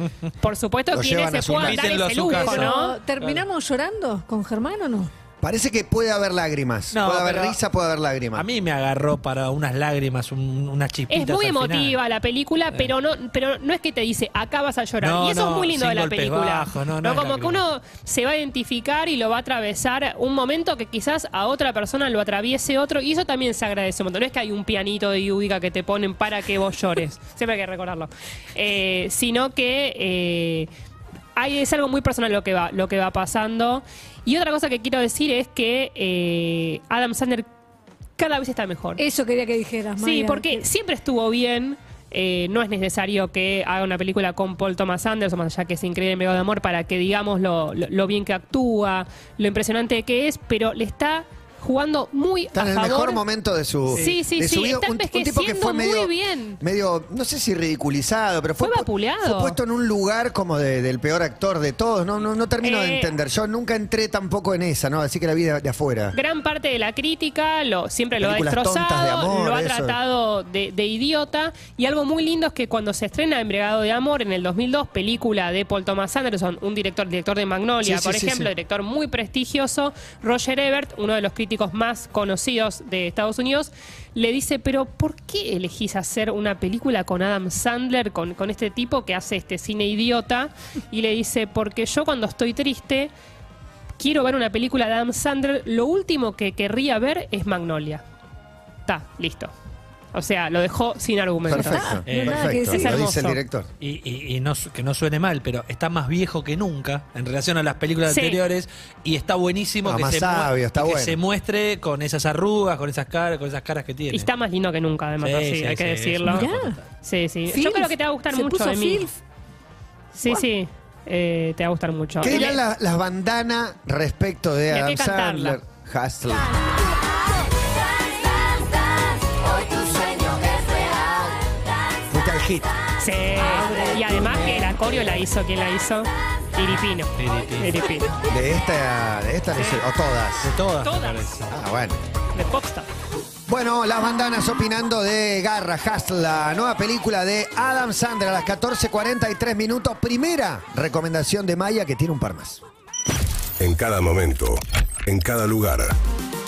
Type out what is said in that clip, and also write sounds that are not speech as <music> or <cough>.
Por supuesto, Lo quienes llevan se a su puedan casa. dar Invítenlo a ese su lujo, casa. ¿no? Pero, ¿Terminamos llorando con Germán o no? Parece que puede haber lágrimas, No, puede haber pero- risa, puede haber lágrimas. A mí me agarró para unas lágrimas, un- unas Es chispitas. muy al final. Eh. emotiva la película, pero no, pero no es que te dice acá vas a llorar. No, y eso no, es muy lindo sin de la golpes película. bajos, no, no es como que lacrimal. uno se va a identificar y lo va a atravesar un momento que quizás a otra persona lo atraviese otro, y eso también se agradece un montón. No es que hay un pianito de Yubica que te ponen para que vos <laughs> llores. Siempre hay que recordarlo. Eh, sino que eh, hay- es algo muy personal lo que va, lo que va pasando. Y otra cosa que quiero decir es que eh, Adam Sandler cada vez está mejor. Eso quería que dijeras, Sí, Maya. porque siempre estuvo bien. eh, no es necesario que haga una película con Paul Thomas Anderson, más allá que es increíble Mega de Amor, para que digamos lo, lo- lo bien que actúa, lo impresionante que es, pero le está jugando muy Está a en el favor. mejor momento de su, Sí, sí, de su sí, vida. está un, un tipo que envejeciendo fue muy medio, bien. medio, no sé si ridiculizado, pero fue, Fue pu- vapuleado. fue puesto en un lugar como de- del peor actor de todos. No, no, no termino de Eh. entender. Yo nunca entré tampoco en esa, ¿no? Así que la vida de afuera. Gran parte de la crítica lo, siempre lo ha Películas tontas de destrozado, amor, lo ha eso. tratado de, de idiota. Y algo muy lindo es que cuando se estrena Embriagado de Amor en el 2002, película de Paul Thomas Anderson, un director, director de Magnolia, Sí, sí, por sí, ejemplo, sí. director muy prestigioso, Roger Ebert, uno de los críticos más conocidos de Estados Unidos, le dice, pero ¿por qué elegís hacer una película con Adam Sandler, con, con este tipo que hace este cine idiota? Y le dice, porque yo cuando estoy triste quiero ver una película de Adam Sandler, lo último que querría ver es Magnolia. Está, listo. O sea, lo dejó sin argumentos. Perfecto. Eh, no hay nada que perfecto. decir. Lo dice el Hermoso. director. Y, y- y no, su- que no suene mal, pero está más viejo que nunca en relación a las películas Sí. anteriores y está buenísimo Ah, que, más se, sabio, está que bueno. se muestre con esas arrugas, con esas caras, con esas caras que tiene. Y está más lindo que nunca, además, Sí, así, sí, hay que sí, es decirlo. una Mirá. Sí, sí. Yo Filf. creo que te va a gustar Se mucho puso de mí. Filf. Sí, sí. Eh, te va a gustar mucho. ¿Qué Y dirán le- las las bandanas respecto Y de hay Adam que cantarla. Sandler? Hustle. Fuiste al hit. Sí. Y además que la coreo la hizo, ¿quién la hizo? Iripino. Iripino. Iripino. De esta, de esta no sé, o todas. De todas. me Todas. parece. Ah, bueno. De Popstar. Bueno, las bandanas opinando de Garra Hustle, la nueva película de Adam Sandler a las 14.43 minutos. Primera recomendación de Maya que tiene un par más. En cada momento, en cada lugar.